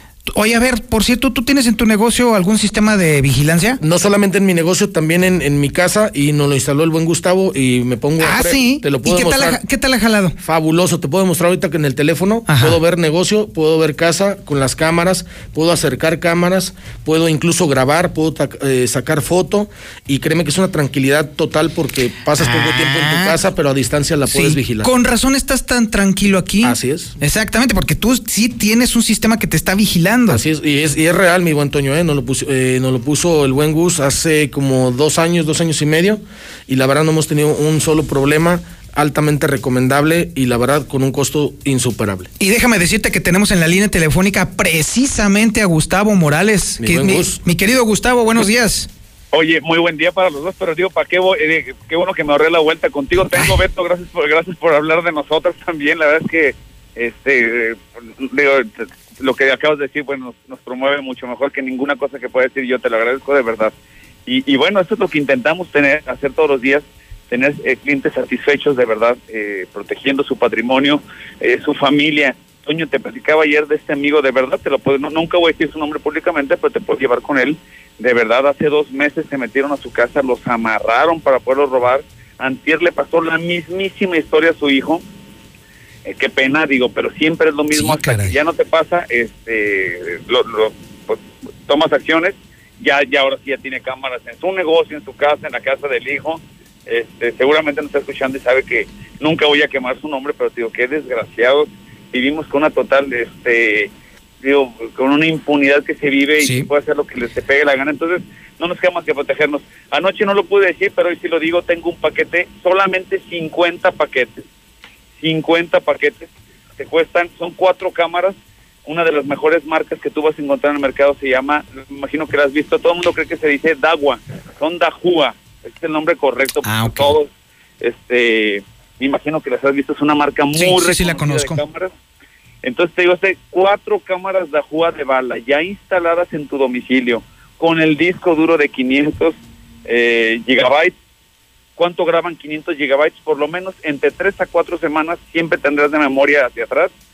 Oye, a ver, por cierto, ¿tú tienes en tu negocio algún sistema de vigilancia? No solamente en mi negocio, también en, en mi casa y nos lo instaló el buen Gustavo y me pongo... Ah, a sí. Te lo puedo ¿Y qué tal, ha, qué tal ha jalado? Fabuloso, te puedo mostrar ahorita que en el teléfono Ajá. puedo ver negocio, puedo ver casa con las cámaras, puedo acercar cámaras, puedo incluso grabar, puedo eh, sacar foto y créeme que es una tranquilidad total porque pasas poco tiempo en tu casa, pero a distancia la puedes Ah. Sí, vigilar. Con razón estás tan tranquilo aquí. Así es. Exactamente, porque tú sí tienes un sistema que te está vigilando. Así es, y es, y es real, mi buen Toño, ¿eh? Nos lo, puso, eh, nos lo puso el buen Gus hace como dos años, dos años y medio, y la verdad no hemos tenido un solo problema, altamente recomendable y la verdad con un costo insuperable. Y déjame decirte que tenemos en la línea telefónica precisamente a Gustavo Morales. Mi que- buen mi, Gus. mi querido Gustavo, buenos días. Oye, muy buen día para los dos, pero digo, ¿para qué voy? Eh, qué bueno que me ahorré la vuelta contigo. Tengo, Beto, gracias por, gracias por hablar de nosotros también. La verdad es que, este, eh, digo, lo que acabas de decir, bueno, nos, promueve mucho mejor que ninguna cosa que pueda decir yo. Te lo agradezco de verdad. Y, y bueno, esto es lo que intentamos tener, hacer todos los días, tener eh, clientes satisfechos de verdad, eh, protegiendo su patrimonio, eh, su familia. Toño, te platicaba ayer de este amigo, de verdad, te lo puedo, nunca voy a decir su nombre públicamente, pero te puedo llevar con él. De verdad, hace dos meses se metieron a su casa, los amarraron para poderlos robar. Antier le pasó la mismísima historia a su hijo. Eh, qué pena, digo, pero siempre es lo mismo. hasta que ya no te pasa, este, lo, lo- pues, tomas acciones. Ya, ya ahora sí ya tiene cámaras en su negocio, en su casa, en la casa del hijo. Este, seguramente nos está escuchando y sabe que nunca voy a quemar su nombre, pero digo, qué desgraciados. Vivimos con una total, este, digo, con una impunidad que se vive y se puede hacer lo que les se pegue la gana. Entonces, no nos queda más que protegernos. Anoche no lo pude decir, pero hoy sí lo digo, tengo un paquete, solamente 50 paquetes. 50 paquetes. Te cuestan, son cuatro cámaras. Una de las mejores marcas que tú vas a encontrar en el mercado se llama, me imagino que la has visto, todo el mundo cree que se dice Dagua, son Dahua, este es el nombre correcto para todos. Este, me imagino que las has visto, es una marca muy Sí, sí, sí, la reconocida de cámaras. Entonces te digo, este, cuatro cámaras Dahua de bala ya instaladas en tu domicilio con el disco duro de 500 eh, gigabytes. ¿Cuánto graban 500 gigabytes? Por lo menos entre 3 a 4 semanas siempre tendrás de memoria hacia atrás.